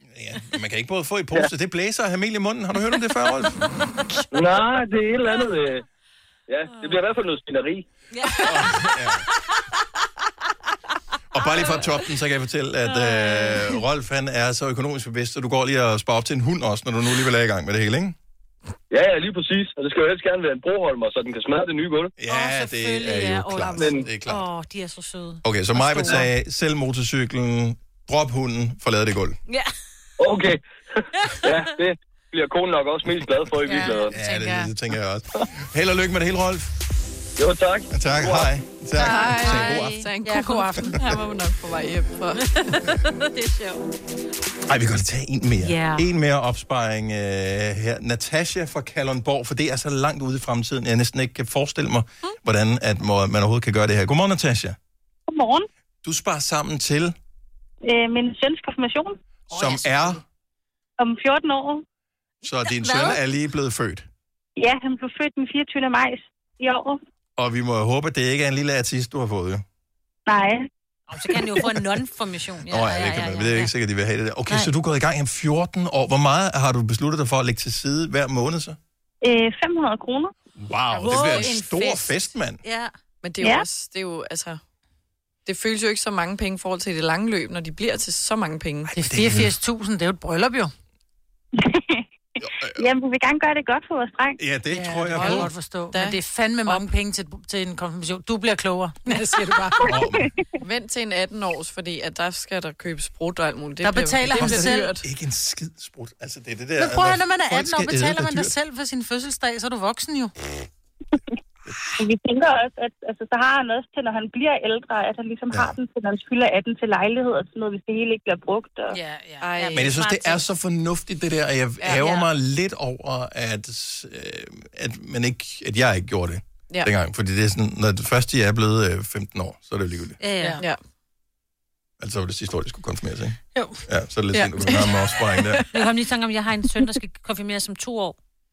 Men Man kan ikke både få i pose. Det blæser og have mel i munden. Har du hørt om det før, Rolf? Nej, det er et eller andet... Øh, ja, det bliver i hvert fald noget spineri. Og bare lige fra toppen, så kan jeg fortælle, at øh, Rolf han er så økonomisk bevidst, så du går lige og sparer op til en hund også, når du nu alligevel er i gang med det hele, ikke? Ja, ja, lige præcis. Og det skal jo helst gerne være en broholmer, så den kan smadre det nye gulv. Ja, oh, det er jo klart. Det er klart. Åh, oh, de er så søde. Okay, så Og mig vil store. sige, sælg motorcyklen, drop hunden, forlad det gulv. Ja. Okay. ja, det bliver konen nok også mest glad for i virkeligheden. Ja, det, det tænker jeg også. Held og lykke med det hele, Rolf. Jo, tak. Tak, hej. Tak. Så en god aften. Så en god, ja, god aften. Her var vi nok på vej hjem for. det er sjovt. Ej, vi kan godt tage en mere. Ja. En mere opsparing øh, her. Natasha fra Kalundborg, for det er så langt ude i fremtiden, jeg næsten ikke kan forestille mig, mm. hvordan at må, man overhovedet kan gøre det her. Godmorgen, Natasha. Godmorgen. Du sparer sammen til, Øh, min søns konfirmation som er, om 14 år. så din Hvad? søn er lige blevet født. Ja, han blev født den 24. maj i år. Og vi må håbe, at det ikke er en lille artist, du har fået. jo. Nej. Og så kan han jo få en non-formation. Nå ja, det kan man. Det er jo ikke sikkert, de vil have det der. Okay, så du er gået i gang om 14 år. Hvor meget har du besluttet dig for at lægge til side hver måned så? Øh, 500 kroner. Wow, det bliver en stor fest, mand. Ja. Men det er jo Ja. ja. også, det er jo, altså... Det føles jo ikke så mange penge i forhold til det lange løb, når de bliver til så mange penge. Det er 84.000, det er jo et bryllup jo. øh, Jamen, vi vil gerne gøre det godt for vores dreng. Ja, det tror jeg, jeg godt forstå. Men det er fandme mange penge til, til en konfirmation. Du bliver klogere, det siger du bare. Vent til en 18-års, fordi at der skal der købes brudt og alt muligt. Det Der bliver- betaler det han bliver selv. dyrt. Ikke en skid sprut. Altså, det er det der... Men prøv at høre, når man er folk 18 år, skal æde, betaler der man er dig dyrt. selv for sin fødselsdag, så er du voksen jo. Men Vi tænker også, at altså, så har han også til, når han bliver ældre, at han ligesom ja. har den til, når han fylder 18 til lejlighed og sådan noget, hvis det hele ikke bliver brugt. Og... Ja, ja. Ej, Men jeg synes, det er så fornuftigt, det der, og jeg Ja. hæver Ja. mig lidt over, at, øh, at, man ikke, at jeg ikke gjorde det Ja. ja. dengang. Fordi det er sådan, når det første jeg er blevet øh, 15 år, så er det jo ligegyldigt. Ja. ja. Altså, så var det sidste år, de skulle konfirmeres, ikke? Jo. Ja, så er det lidt Ja. ja. sent, at du har med opsparing der. Jeg kom lige i tanke om, at jeg har en søn, der skal konfirmeres som to år.